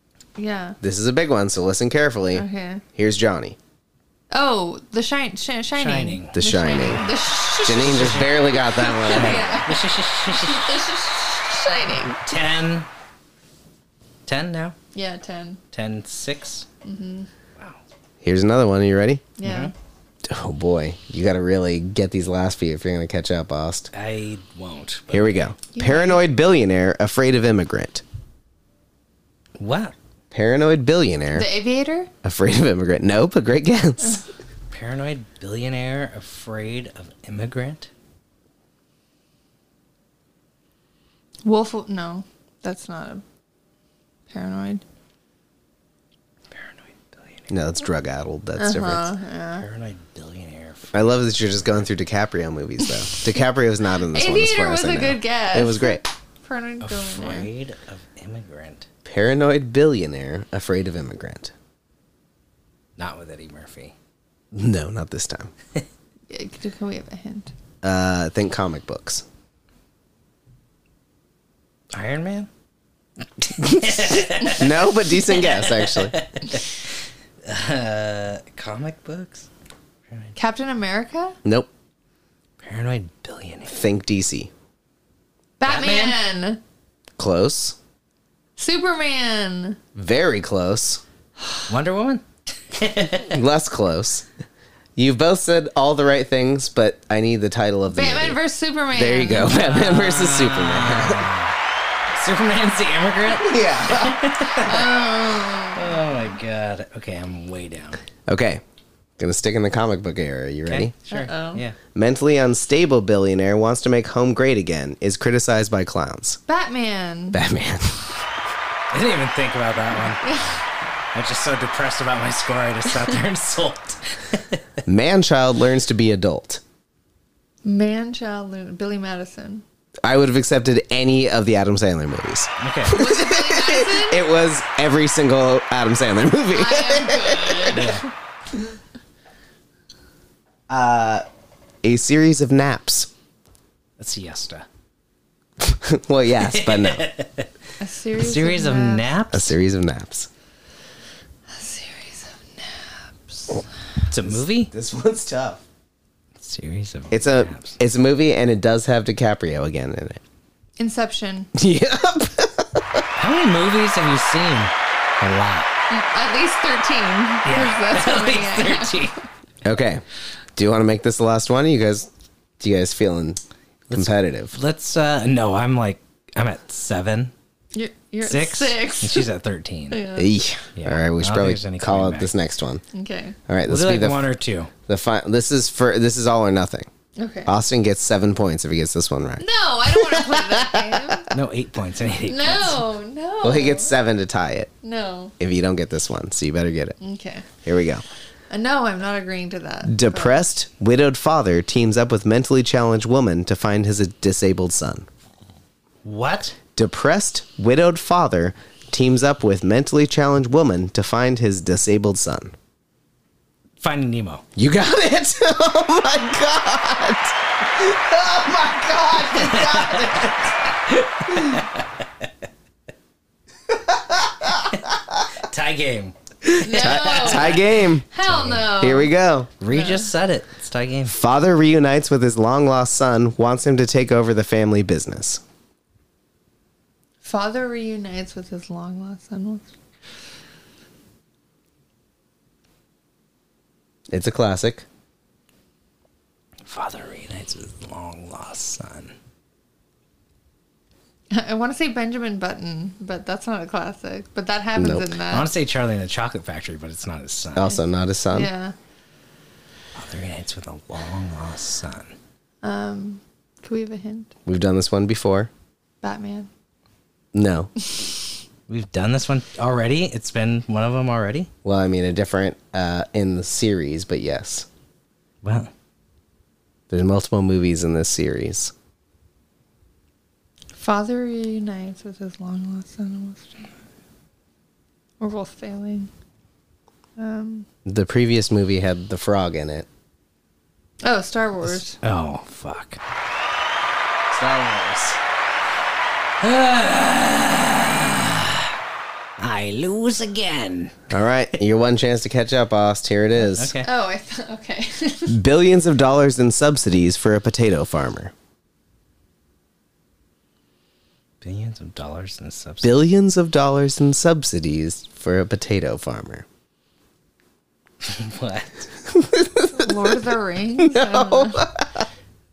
Yeah. This is a big one, so listen carefully. Okay. Here's Johnny. Oh, the shine, sh- shining. Shining. The Shining. The sh- Janine just barely got that yeah. one. The sh- shining. Ten. Ten now. Yeah, ten. Ten six. Mm-hmm. Wow. Here's another one. Are you ready? Yeah. Oh boy, you got to really get these last few if you're going to catch up, Ost. I won't. but- Here we go. Paranoid billionaire afraid of immigrant. What? Paranoid billionaire The Aviator. afraid of immigrant. Nope, a great guess. Paranoid billionaire afraid of immigrant? Wolf. of- No, that's not a paranoid. Paranoid billionaire. no, it's drug addled. That's Uh-huh. different. Paranoid billionaire. af- I love that you're just going through DiCaprio movies though. DiCaprio's not in this Aviator one. As was far as I a know. good guess. It was great. Paranoid billionaire. Afraid of immigrant. Paranoid billionaire afraid of immigrant. Not with Eddie Murphy. No, not this time. Yeah, c- Can we have a hint? Uh, think comic books. Iron Man? No, but decent guess actually. Comic books? Captain America. Nope. Paranoid billionaire. Think DC. Batman. Batman? Close. Superman. Very close. Wonder Woman? Less close. You've both said all the right things, but I need the title of the Batman movie. versus Superman. There you go. Batman versus Superman. Superman's the immigrant? yeah. Oh my god. Okay, I'm way down. Okay. Gonna stick in the comic book era. You ready? Okay, sure. Uh-oh. Yeah. Mentally unstable billionaire wants to make home great again. Is criticized by clowns. Batman. Batman. I didn't even think about that one. I was just so depressed about my score, I just sat there and sulked. Manchild learns to be adult. Man, child, Loon- Billy Madison. I would have accepted any of the Adam Sandler movies. Okay. It was every single Adam Sandler movie. A series of naps. A siesta. well, yes, but no. A series. Series of naps. A naps? series of naps. Series of naps. It's a movie? This one's tough. Series of It's a naps. it's a movie and it does have DiCaprio again in it. Inception. Yep. How many movies have you seen? A lot. At least thirteen. 'cause That's how At many I- least 13. Okay. Do you want to make this the last one? You guys, do you guys feeling competitive? Let's, uh, no, I'm like, I'm at seven, You're, you're at six, six. and she's at 13. Yeah. Eeh. Yeah. All right, we I don't should probably think there's any call coming out back. this next one. Okay. All right, We'll this do will be like the one or two. the fi- This is for this is all or nothing. Okay. Austin gets seven points if he gets this one right. no, I don't want to play that No, eight points. I need eight game. No, no. Well, he gets seven to tie it no. if you don't get this one. So you better get it. Okay. Here we go. Uh, no, I'm not agreeing to that. Depressed, widowed father teams up with mentally challenged woman to find his disabled son. What? Depressed, widowed father teams up with mentally challenged woman to find his disabled son. Finding Nemo. You got it. Oh my god. Oh my god, you got it. Tie game. no. Tie game. Hell no. Here we go. Regis said it. It's tie game. Father reunites with his long lost son, wants him to take over the family business. Father reunites with his long lost son. once- It's a classic. Father reunites with his long lost son. I want to say Benjamin Button, but that's not a classic. But that happens Nope. in I want that. to say Charlie and the Chocolate Factory, but it's not his son. Also, not his son. Yeah. Father reunites with a long lost son. Um, can we have a hint? We've done this one before. Batman. No. We've done this one already. It's been one of them already. Well, I mean, a different uh, in the series, but yes, Well, there's multiple movies in this series. Father reunites with his long lost son. and wants to- We're both failing. Um, The previous movie had the frog in it. oh, Star Wars. oh fuck. Star Wars. I lose again. All right, your one chance to catch up, Ost. Here it is. Okay. Oh, I thought, okay. Billions of dollars in subsidies for a potato farmer. Billions of dollars in subsidies. Billions of dollars in subsidies for a potato farmer. what? Lord of the Rings? I don't know.